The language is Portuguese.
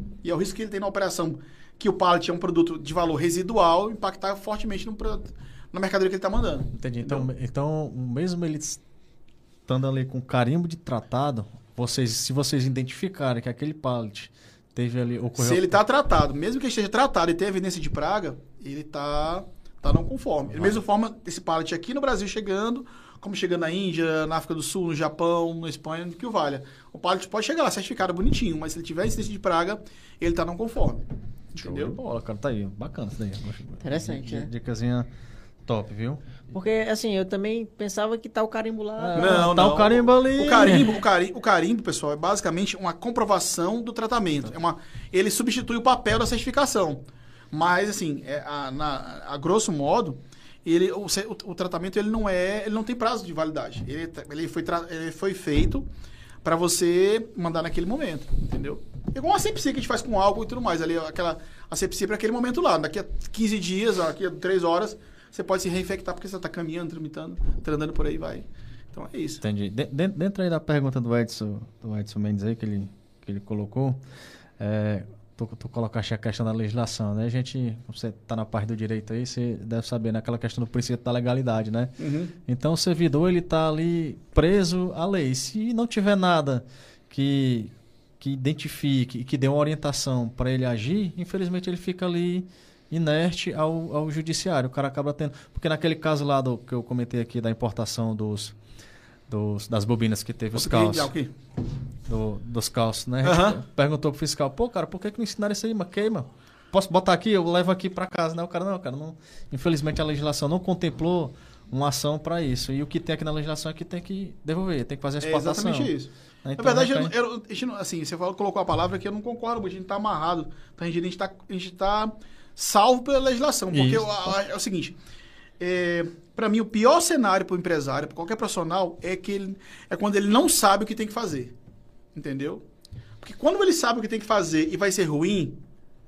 E é o risco que ele tem na operação que o pallet é um produto de valor residual, impactar fortemente no, na mercadoria que ele está mandando. Entendi. Então, então, mesmo ele estando ali com carimbo de tratado, vocês, se vocês identificarem que aquele pallet teve ali ocorreu... Se ele está tratado, mesmo que esteja tratado e tenha evidência de praga, ele está tá não conforme. Da mesma forma, esse pallet aqui no Brasil chegando, como chegando na Índia, na África do Sul, no Japão, na Espanha, que o valha. O pallet pode chegar lá certificado bonitinho, mas se ele tiver incidência de praga, ele está não conforme. Entendeu? Bola, cara, tá aí. Bacana isso daí. Interessante, né? Dicasinha top, viu? Porque, assim, eu também pensava que tá o carimbo lá. Não, tá não. o carimbo ali. O carimbo, o carimbo, o carimbo, pessoal, é basicamente uma comprovação do tratamento. É uma, ele substitui o papel da certificação. Mas, assim, é, a, na, a grosso modo, ele, o, o, tratamento ele não é, ele não tem prazo de validade. Ele, ele, foi, ele foi feito para você mandar naquele momento, entendeu? É igual uma asepsia que a gente faz com álcool e tudo mais. Ali, aquela asepsia para aquele momento lá. Daqui a 15 dias, daqui a 3 horas, você pode se reinfectar porque você está caminhando, tramitando, andando por aí, vai. Então é isso. Entendi. De, dentro aí da pergunta do Edson, do Edson Mendes aí, que ele, que ele colocou, é, tu, tu colocaste a questão da legislação, né? A gente, você está na parte do direito aí, você deve saber, naquela né? questão do princípio da legalidade, né? Uhum. Então o servidor, ele está ali preso à lei. Se não tiver nada que, que identifique e que dê uma orientação para ele agir, infelizmente ele fica ali inerte ao, ao judiciário. O cara acaba tendo. Porque naquele caso lá do, que eu comentei aqui da importação dos, dos das bobinas que teve os calços. Do, dos calços, né? Uhum. Perguntou pro fiscal, pô, cara, por que, que não ensinaram isso aí, mas queima? Posso botar aqui? Eu levo aqui para casa, né? O cara, não, cara, não. Infelizmente a legislação não contemplou uma ação para isso. E o que tem aqui na legislação é que tem que devolver, tem que fazer a exportação. É exatamente isso. Então, na verdade, eu, eu, eu, assim, você falou, colocou a palavra que eu não concordo, a gente está amarrado. Então, a gente está tá salvo pela legislação. Porque a, é o seguinte, é, para mim, o pior cenário para o empresário, para qualquer profissional, é, que ele, é quando ele não sabe o que tem que fazer. Entendeu? Porque quando ele sabe o que tem que fazer e vai ser ruim,